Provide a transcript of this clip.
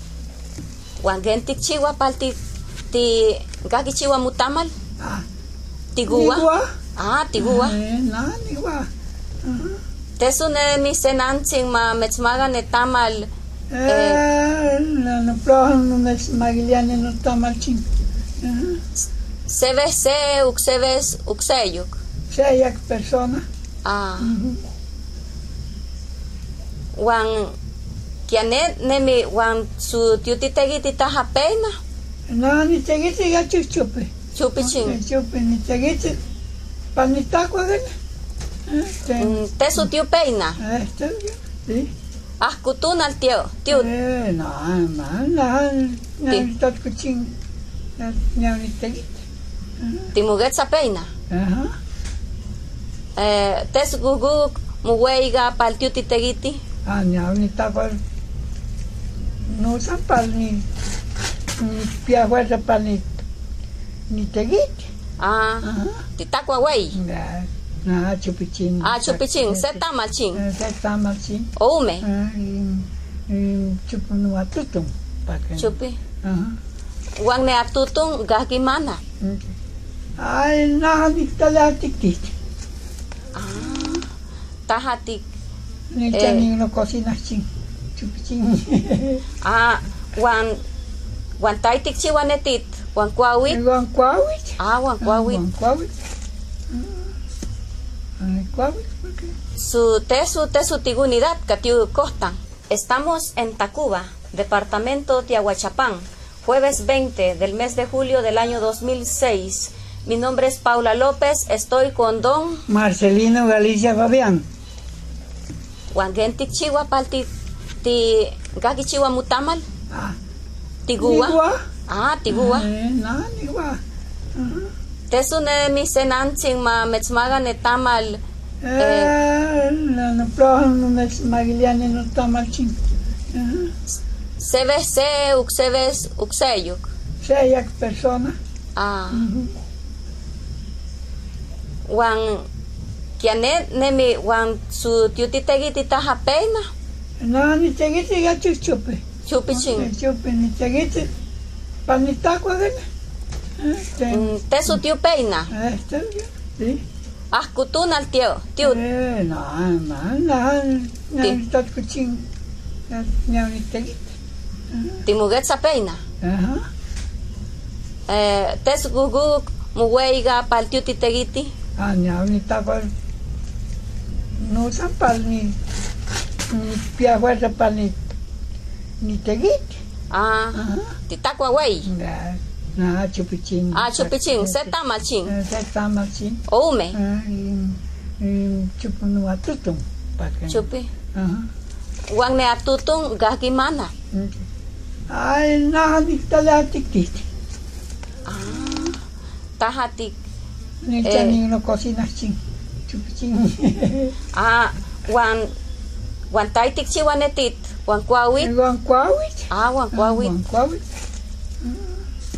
Huanguentic Chihuahua, Palti, Ti, Gaki Chihuahua Mutamal, Ah, Tigua. Nigua. Ah, Tigua. Eh, na, nigua. Ajá. Tesune mi senancing ma metzmagan etamal. Eh, la no projan no es Magallanes no está mal ching. CBC, Uxebes, Uxeyuk. Sea persona. Ah. Ujú. Wan kianet nemi wan su tiutitegi titaja pena. No, ni cheguete ya chuchupe. Chupiching. Chuchupe, ni cheguete. Pan ni taco, ¿verdad? Este, Mm, Te su tiu peina. Eh, este, sí. Ah, cutuna al tío. Tío. Eh, no, no, no, no, ni taco ching. No, ni cheguete. Timugetza peina. Ajá. Eh, Tes guguk muweiga pal tiutitegiti. Ah, ni ni taco. No usan pal ni. Ni pia fuerza pal ni. Ni cheguete. Ah. Ajá. Titakua wey. Ya, Ah, chupichín. Ah, chupiching. Se tamalching. Eh, Se tama, sí. Oume. Ah, y- y chupo no atutum, pa' que- Chupi. Ajá. Wan ne atutun gagimana. Mm. Ay, nada, ni lah tala tiquit. Ah. Tajatik. Ni lah, Eh. no cocina chin. Chupichín. Ah, wan wan taitik chiwanetit, wan kuawit. Guan cuawit. Ah, wan kuawit. Guan cuawit. Mm. Ay, cuawit, ¿por qué? Su tesu tesu tigunidad katiu costan. Estamos en Tacuba, departamento Tiahuachapán, jueves 20 del mes de julio del año 2006. Mi nombre es Paula López, estoy con don Marcelino Galicia Fabián. Wangentik Chihuahua Palti Ti Gaki Chihuahua Mutamal, Ah, Tigua. nigua. Ah, Tigua. Eh, no, nigua. Ajá. Tesu ne mi senancing ma metzmagan etamal. Eh, la no projan no es Magallanes no está mal ching. Ajá. CBC, Uxebes, Uxeyuk. Sea ya persona. Ah. Ujú. Wan kianet nemi wan su tiutitegi titaja peina. No, ni cheguete ya chuchupe. Chupiching. Chuchupe, ni cheguete. Pan ni taco, ¿verdad? Este, Mm, Te su tiu peina. este, sí. Ah, cutuna al tío. Tiu. Eh, no, no, no, no, Ti. ni taco ching. No, no, ni cheguete. Timugetza peina. Ajá. Eh, tes guguk muweiga pal tiutitegiti. Ah, no, ni taco. No usan pal ni. Ni pia fuerza pal ni. Ni cheguete. Ah. Ajá. Titakua wey. Ya, Ah, chupichín. Ah, Mm. chupiching. Se tamachin. Eh, Se tama, sí. Oume. Ah, y- y chupo no atutum, pa' que- Chupi. Ajá. Wan ne atutun gagimana. Mm. Ay, nada, ni tala tiquit. Ah. Tajatik. Ni Eh. chan, ni no cocina chin. Chupichín. Ah. Wan. Wan taitik chiwanetit. Wan kuawit. Guan cuawit. Ah, wan kuawit. Guan cuawit.